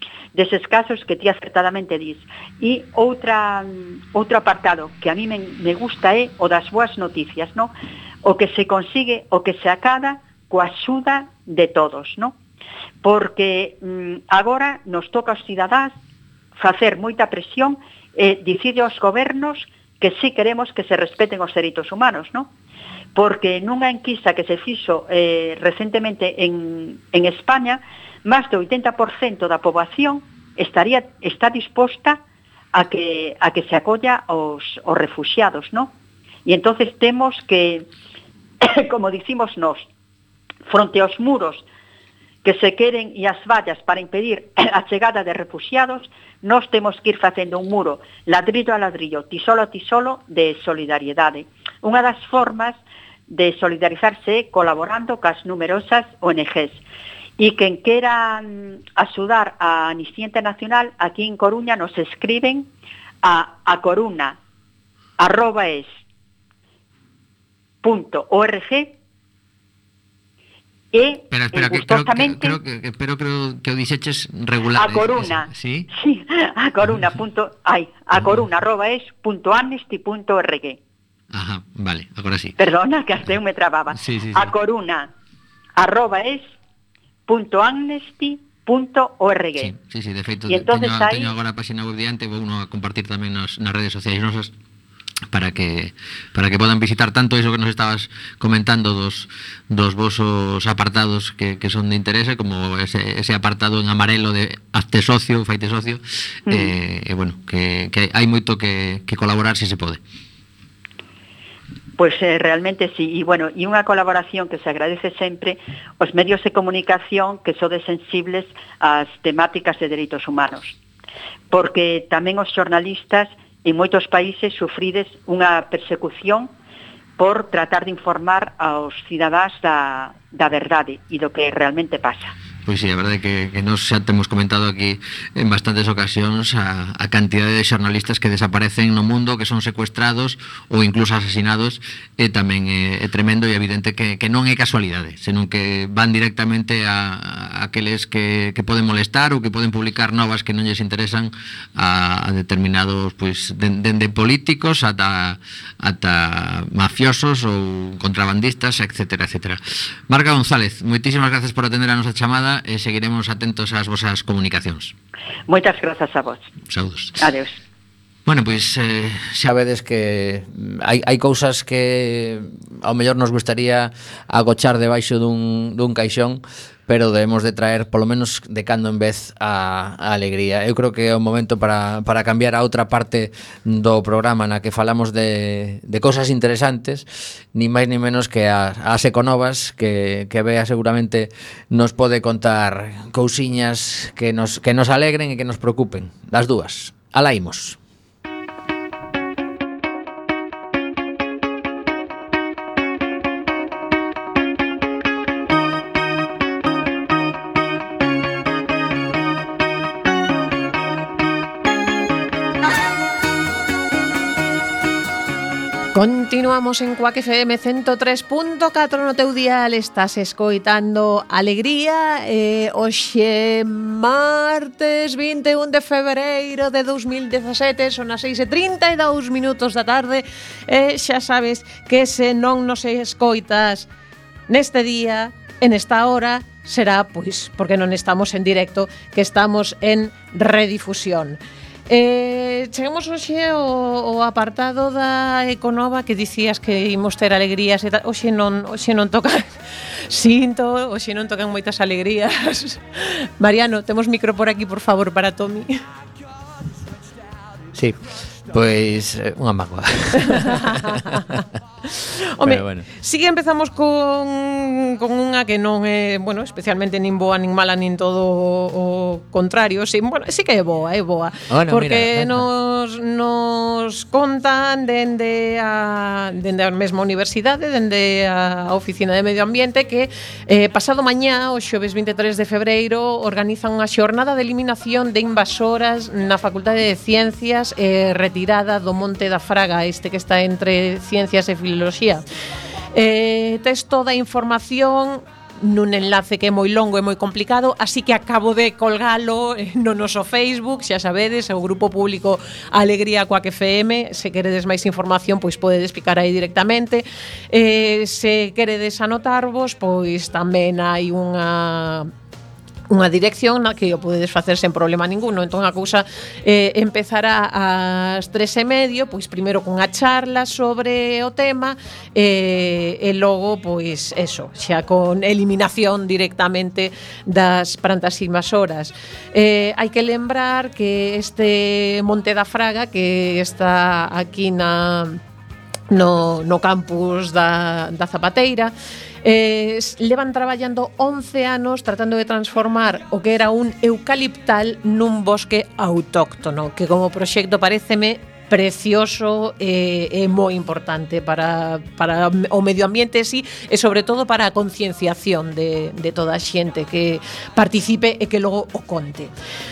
Deses casos que ti acertadamente dis. E outra, outro apartado que a mí me, me gusta é o das boas noticias, no? O que se consigue, o que se acada coa axuda de todos, no? porque mm, agora nos toca aos cidadáns facer moita presión e dicirle aos gobernos que sí queremos que se respeten os dereitos humanos, non? Porque nunha enquisa que se fixo eh, recentemente en, en España, máis do 80% da poboación estaría, está disposta a que, a que se acolla os, os refugiados, non? E entonces temos que, como dicimos nós, fronte aos muros que se queren e as vallas para impedir a chegada de refugiados, nós temos que ir facendo un muro ladrillo a ladrillo, tisolo a tisolo de solidariedade. Unha das formas de solidarizarse é colaborando cas numerosas ONGs e quen queran mm, axudar a Amnistía Internacional aquí en Coruña nos escriben a a coruna arroba es punto org e pero, espera, eh, que, creo, creo, que, pero creo que o dixeches regular. A ¿eh? Coruna. Sí. sí, a Coruna punto, ay a Coruna arroba es punto amnesty punto org Ajá, vale, agora sí. Perdona que hasta eu me trababa. Sí, sí, sí. A Coruna arroba es punto amnesty punto org. Sí, sí, sí, de feito, teño, ahí... teño agora a página web diante, vou a compartir tamén nas, nas redes sociais nosas para que para que podan visitar tanto iso que nos estabas comentando dos, dos vosos apartados que, que son de interese como ese, ese apartado en amarelo de hazte socio, faite socio mm. eh, e bueno, que, que hai moito que, que colaborar se se pode Pois eh, realmente sí, e bueno, e unha colaboración que se agradece sempre os medios de comunicación que sodes sensibles ás temáticas de dereitos humanos porque tamén os xornalistas en moitos países sufrides unha persecución por tratar de informar aos cidadáns da, da verdade e do que realmente pasa. Pois sí, a verdade que, que nos xa temos comentado aquí en bastantes ocasións a, a cantidade de xornalistas que desaparecen no mundo, que son secuestrados ou incluso asesinados, e tamén é, eh, é tremendo e evidente que, que non é casualidade, senón que van directamente a, a aqueles que, que poden molestar ou que poden publicar novas que non lles interesan a, a determinados, pois, dende de, de políticos ata, ata mafiosos ou contrabandistas, etc. etc. Marga González, moitísimas gracias por atender a nosa chamada E seguiremos atentos ás vosas comunicacións. Moitas grazas a vos. Saúdos. Adeus. Bueno, pois eh, xa vedes que mm, hai, hai cousas que ao mellor nos gustaría agochar debaixo dun, dun caixón pero debemos de traer polo menos de cando en vez a, a alegría. Eu creo que é o momento para, para cambiar a outra parte do programa na que falamos de, de cosas interesantes, ni máis ni menos que a, a Seconovas, que, que vea seguramente nos pode contar cousiñas que nos, que nos alegren e que nos preocupen. Das dúas. Alaimos. Continuamos en Cuac FM 103.4 no teu dial Estás escoitando Alegría eh, Oxe martes 21 de febreiro de 2017 Son as 6.32 minutos da tarde. E eh, xa sabes que se non nos escoitas neste día en esta hora será pois porque non estamos en directo que estamos en redifusión. Eh, chegamos hoxe o, o apartado da Econova que dicías que imos ter alegrías e tal. Hoxe non, hoxe non toca Sinto, hoxe non tocan moitas alegrías. Mariano, temos micro por aquí, por favor, para Tomi. Sí. Pois eh, unha mágoa. Home, bueno. si sí empezamos con, con unha que non é, bueno, especialmente nin boa, nin mala, nin todo o contrario, si, sí, bueno, sí que é boa, é boa, Bueno, porque mira, nos nos contan dende a dende a mesma universidade, dende a Oficina de Medio Ambiente que eh, pasado mañá, o xoves 23 de febreiro, organizan unha xornada de eliminación de invasoras na Facultade de Ciencias e eh, retirada do Monte da Fraga, este que está entre Ciencias e Filoloxía. Eh, tes toda a información nun enlace que é moi longo e moi complicado, así que acabo de colgalo eh, no noso Facebook, xa sabedes, o grupo público Alegría Coac FM, se queredes máis información, pois podedes picar aí directamente. Eh, se queredes anotarvos, pois tamén hai unha unha dirección na que o podedes facer sen problema ninguno. Entón a cousa eh, empezará ás tres e medio, pois primeiro cunha charla sobre o tema eh, e logo, pois, eso, xa con eliminación directamente das plantas invasoras. Eh, hai que lembrar que este Monte da Fraga que está aquí na no, no campus da, da Zapateira Eh, levan traballando 11 anos tratando de transformar o que era un eucaliptal nun bosque autóctono, que como proxecto pareceme precioso e, eh, e moi importante para, para o medio ambiente sí, e sobre todo para a concienciación de, de toda a xente que participe e que logo o conte.